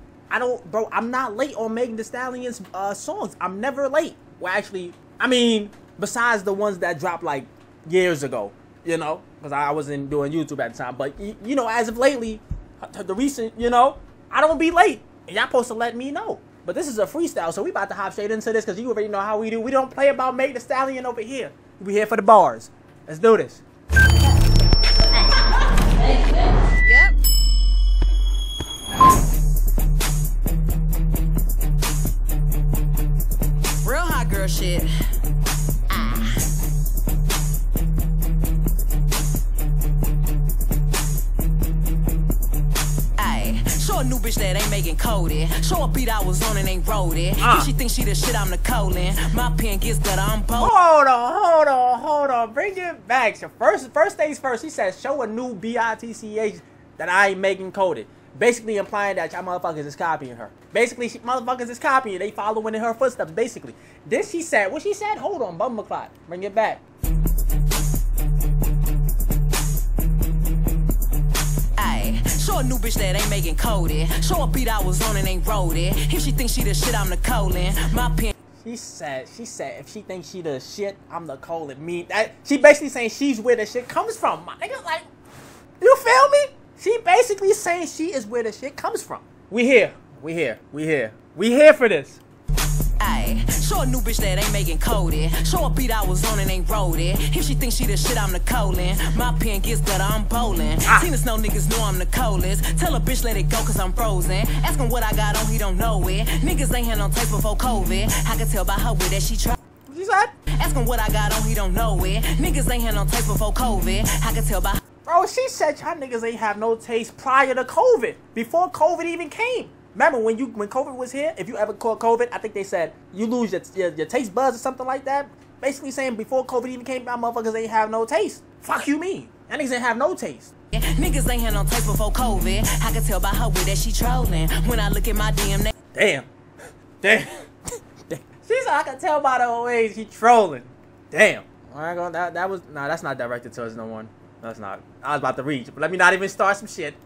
I don't, bro. I'm not late on Megan Thee Stallion's uh, songs. I'm never late. Well, actually, I mean, besides the ones that dropped like years ago, you know, because I wasn't doing YouTube at the time. But you know, as of lately, the recent, you know, I don't be late, and y'all supposed to let me know. But this is a freestyle, so we about to hop straight into this because you already know how we do. We don't play about Megan Thee Stallion over here. We here for the bars. Let's do this. Yep. Real hot girl shit. A new bitch that ain't making coded. Show a beat I was on and ain't wrote it. If she thinks she the shit, I'm the colon. My pen gets better, I'm bold. Hold on, hold on, hold on. Bring it back. So first, first things first. He said, "Show a new bitch that I ain't making coded." Basically implying that y'all motherfuckers is copying her. Basically, she, motherfuckers is copying. They following in her footsteps. Basically, this she said. What she said? Hold on, bum clock. Bring it back. New bitch that ain't making coded. Show a beat I was on and ain't wrote it. If she thinks she the shit, I'm the colon. My pen. She said. She said if she thinks she the shit, I'm the colon. Me. That she basically saying she's where the shit comes from. My nigga, like, you feel me? She basically saying she is where the shit comes from. We here. We here. We here. We here for this. Ayy, show a new bitch that ain't making coded. Show a beat I was on and ain't wrote it. If she thinks she the shit, I'm the colon. My pen gets better, I'm bowling. Ah. Seen this no niggas know I'm the coldest. Tell a bitch let it go cause I'm frozen. Ask him what I got on, he don't know it. Niggas ain't had no taste before COVID. I can tell by her way that she try. What she said? Ask him what I got on, he don't know it. Niggas ain't had no taste before COVID. I can tell by Bro, she said y'all niggas ain't have no taste prior to COVID. Before COVID even came. Remember when you when COVID was here? If you ever caught COVID, I think they said you lose your, your, your taste buds or something like that. Basically saying before COVID even came, y'all motherfuckers ain't have no taste. Fuck you mean? Y'all niggas ain't have no taste. Niggas ain't had no taste before COVID. I can tell by her way that she trolling. When I look at my DM, they Damn. Damn. Damn. She said I can tell by the way she trolling. Damn. I ain't gonna, that, that was nah, that's not directed towards no one. That's not. I was about to read, but let me not even start some shit.